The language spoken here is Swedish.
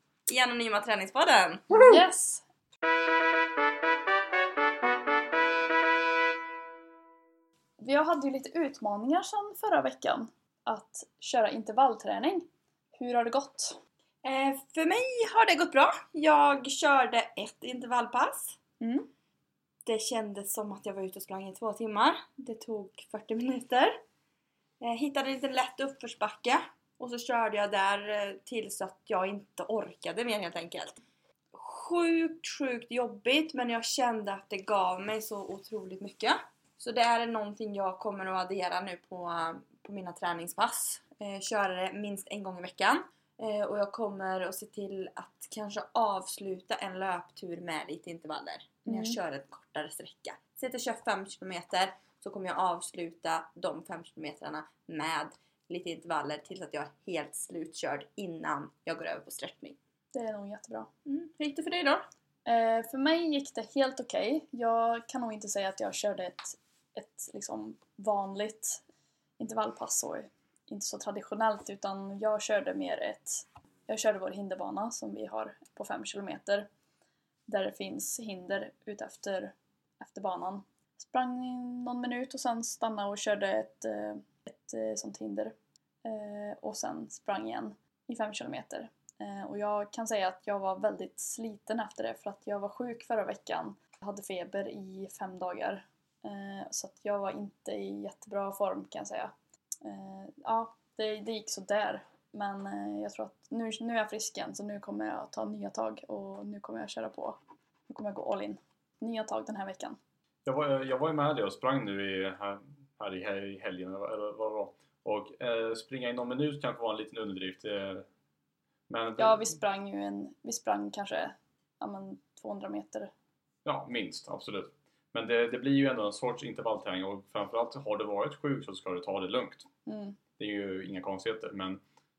i Anonyma Träningspodden! Yes! Vi hade ju lite utmaningar sedan förra veckan att köra intervallträning. Hur har det gått? Eh, för mig har det gått bra. Jag körde ett intervallpass. Mm. Det kändes som att jag var ute och sprang i två timmar. Det tog 40 minuter. Jag hittade en liten lätt uppförsbacke och så körde jag där eh, tills att jag inte orkade mer helt enkelt. Sjukt, sjukt jobbigt men jag kände att det gav mig så otroligt mycket. Så det är någonting jag kommer att addera nu på, eh, på mina träningspass. Eh, köra det minst en gång i veckan. Eh, och jag kommer att se till att kanske avsluta en löptur med lite intervaller. När jag Mm. kör en kortare sträcka. Säg att jag kör 5 km så kommer jag avsluta de 5 kilometrarna med lite intervaller tills att jag är helt slutkörd innan jag går över på stretchning. Det är nog jättebra. Mm. Hur gick det för dig då? Eh, för mig gick det helt okej. Jag kan nog inte säga att jag körde ett, ett liksom vanligt intervallpass så inte så traditionellt utan jag körde mer ett jag körde vår hinderbana som vi har på 5 kilometer där det finns hinder utefter efter banan. Sprang någon minut och sen stannade och körde ett, eh, ett eh, sånt hinder eh, och sen sprang igen i 5 kilometer. Och jag kan säga att jag var väldigt sliten efter det för att jag var sjuk förra veckan. Jag hade feber i fem dagar. Så att jag var inte i jättebra form kan jag säga. Eh, Ja, det, det gick så där. Men eh, jag tror att nu, nu är jag frisk igen så nu kommer jag ta nya tag och nu kommer jag köra på. Nu kommer jag gå all in. Nya tag den här veckan. Jag var, jag var ju med dig och sprang nu i, här, här i hel- i helgen eller vad eller vad det var. Och eh, springa i någon minut kanske var en liten underdrift. Eh, men Ja, vi sprang ju en, vi sprang kanske ja, men 200 meter. Ja, minst. Absolut. Men det, det blir ju ändå en sorts intervallträning och framförallt har du varit sjuk så ska du ta det lugnt. Mm. Det är ju inga konstigheter men